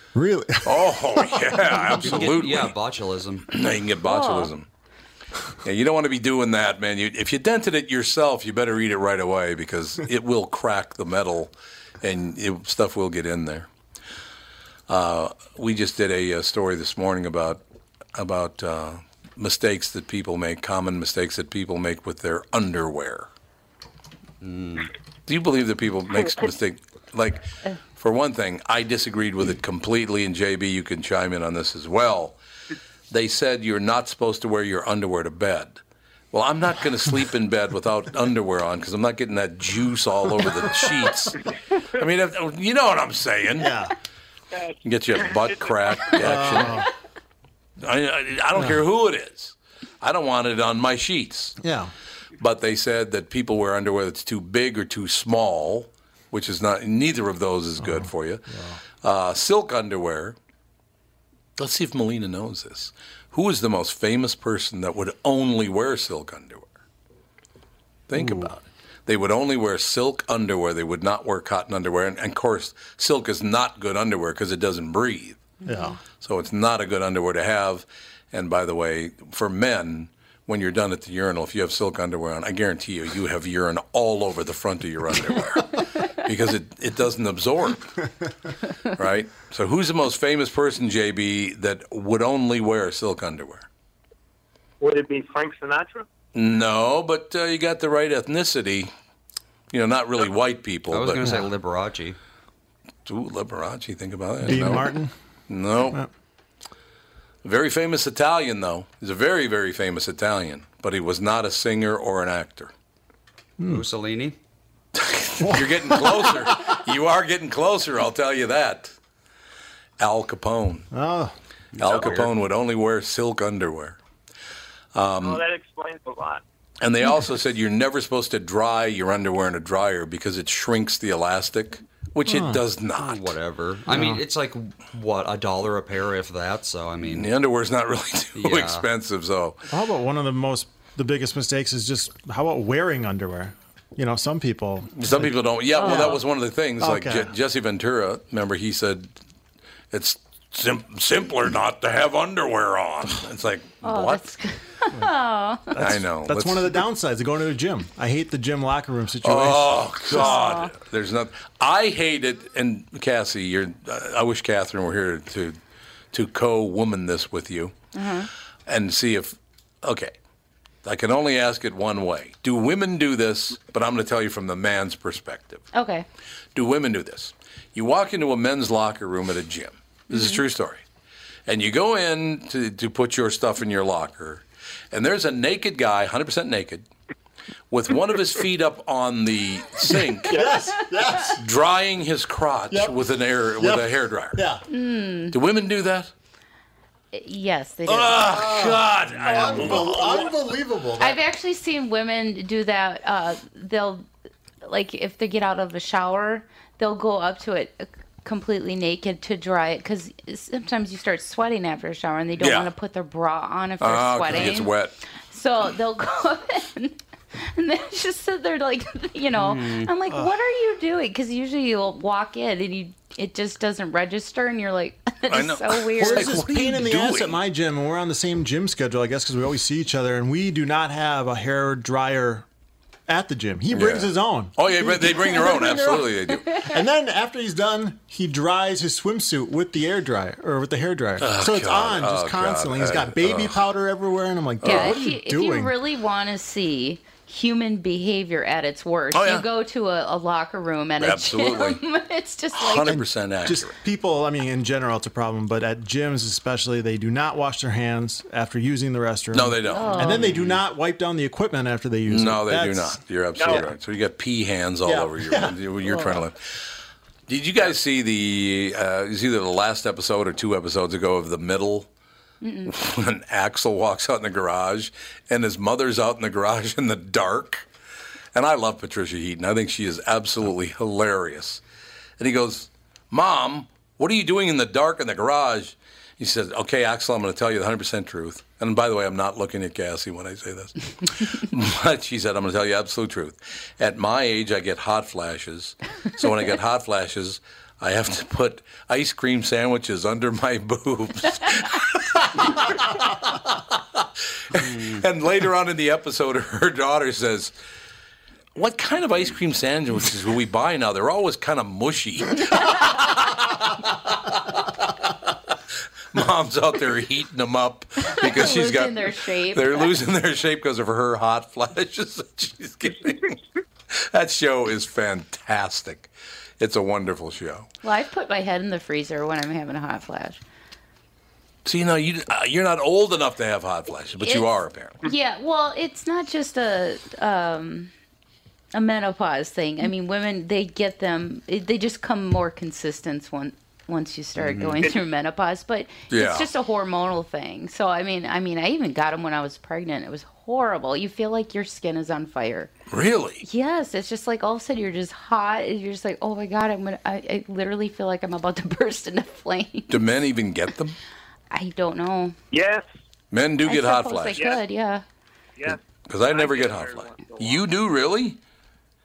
Really? Oh yeah, you can get- absolutely. yeah, botulism. Now you can get botulism. Yeah, you don't want to be doing that, man. You, if you dented it yourself, you better eat it right away because it will crack the metal, and it, stuff will get in there. Uh, we just did a, uh story this morning about about uh, mistakes that people make, common mistakes that people make with their underwear. Do you believe that people make mistakes? Like, for one thing, I disagreed with it completely, and JB, you can chime in on this as well they said you're not supposed to wear your underwear to bed. Well, I'm not going to sleep in bed without underwear on because I'm not getting that juice all over the sheets. I mean, if, you know what I'm saying. Yeah. Get your butt crack action. I, I, I don't care who it is. I don't want it on my sheets. yeah. But they said that people wear underwear that's too big or too small, which is not, neither of those is good for you. Uh, silk underwear. Let's see if Melina knows this. Who is the most famous person that would only wear silk underwear? Think about it. They would only wear silk underwear. They would not wear cotton underwear. And, and of course, silk is not good underwear because it doesn't breathe. Yeah. So it's not a good underwear to have. And by the way, for men, when you're done at the urinal, if you have silk underwear on, I guarantee you, you have urine all over the front of your underwear because it, it doesn't absorb. Right? So, who's the most famous person, JB, that would only wear silk underwear? Would it be Frank Sinatra? No, but uh, you got the right ethnicity. You know, not really white people, I was but going to say Liberace. Ooh, Liberace. Think about that. Dean No. Martin. No. Very famous Italian, though. He's a very, very famous Italian, but he was not a singer or an actor. Hmm. Mussolini. You're getting closer. you are getting closer, I'll tell you that. Al Capone. Oh, Al Capone would only wear silk underwear. Um, oh, that explains a lot. And they also said you're never supposed to dry your underwear in a dryer because it shrinks the elastic, which it does not. Whatever. I mean, it's like what a dollar a pair, if that. So I mean, The underwear's not really too Yeah. expensive, so how about one of the most the biggest mistakes is just how about wearing underwear? You know, some people. Some people don't. Yeah, well, Oh. that was one of the things. Like Okay. Je- Jesse Ventura, remember he said, "It's sim- simpler not to have underwear on." It's like oh, what? that's good. I know. That's Let's- one of the downsides of going to the gym. I hate the gym locker room situation. Oh God! There's nothing. I hate it. And Cassie, you're. I wish Catherine were here to to co-woman this with you Uh-huh. and see if. Okay, I can only ask it one way. Do women do this? But I'm going to tell you from the man's perspective. Okay. do women do this? You walk into a men's locker room at a gym. This Mm-hmm. is a true story. And you go in to, to put your stuff in your locker, and there's a naked guy, 100% naked, with one of his feet up on the sink, Yes, yes, drying his crotch Yep. with an air with Yep. a hair dryer. yeah. Do women do that? Hmm. Yes, they do. God, I- Unbelievable. I've actually seen women do that. Uh, they'll, like, if they get out of a shower, they'll go up to it uh, completely naked to dry it because sometimes you start sweating after a shower and they don't Yeah. want to put their bra on if they're Ah, 'cause sweating. it gets wet. So they'll go up and, and they just sit there like, you know, Mm. I'm like, what are you doing? Because usually you'll walk in and you it just doesn't register and you're like, I that know. is so weird. Well, Like, it's this what are pain you in the ass doing? at my gym, and we're on the same gym schedule, I guess, because we always see each other, and we do not have a hair dryer at the gym. He brings Yeah. his own, Oh yeah, but they bring their own. Absolutely, they do. and then after he's done, he dries his swimsuit with the air dryer or with the hair dryer. so it's God. on just Oh, God. constantly. He's Uh, got baby powder everywhere, and I'm like, dude, Yeah, what if are you, you if you doing? really want to see, human behavior at its worst. Oh, yeah. You go to a, a locker room at a Absolutely. gym. It's just like 100% accurate. Just people, I mean, in general, it's a problem, but at gyms especially, they do not wash their hands after using the restroom. no, they don't. And then they do not wipe down the equipment after they use it. No, they do That's- not. You're absolutely No. right. So you got pee hands all Yeah. over your your your adrenaline. Did you guys see the? Uh, it's either the last episode or two episodes ago of the middle. When Axel walks out in the garage, and his mother's out in the garage in the dark, and I love Patricia Heaton. I think she is absolutely hilarious. And he goes, "Mom, what are you doing in the dark in the garage?" He says, "Okay, Axel, I'm going to tell you the 100% truth." And by the way, I'm not looking at Cassie when I say this. But she said, I'm going to tell you absolute truth. At my age, I get hot flashes. So when I get hot flashes, I have to put ice cream sandwiches under my boobs. and later on in the episode, her daughter says, What kind of ice cream sandwiches will we buy now? They're always kind of mushy. Mom's out there heating them up because she's losing got their shape. they're losing their shape because of her hot flashes that she's getting. that show is fantastic. It's a wonderful show. Well, I put my head in the freezer when I'm having a hot flash. See, now you uh, you're not old enough to have hot flashes, but you It's- are apparently. Yeah, well, it's not just a um, a menopause thing. I mean, women they get them; it- they just come more consistent once once you start going through menopause. But Mm-hmm. Yeah. it's just a hormonal thing. So, I mean, I mean, I even got them when I was pregnant. It was horrible. You feel like your skin is on fire. Really? Yes, it's just like all of a sudden you're just hot. And you're just like, oh my god, I'm gonna. I, I literally feel like I'm about to burst into flame. Do men even get them? I don't know. Yes, Men do I get hot suppose flashes They could, yeah. yes. because I never get get hot every flashes. once in a while. You do really?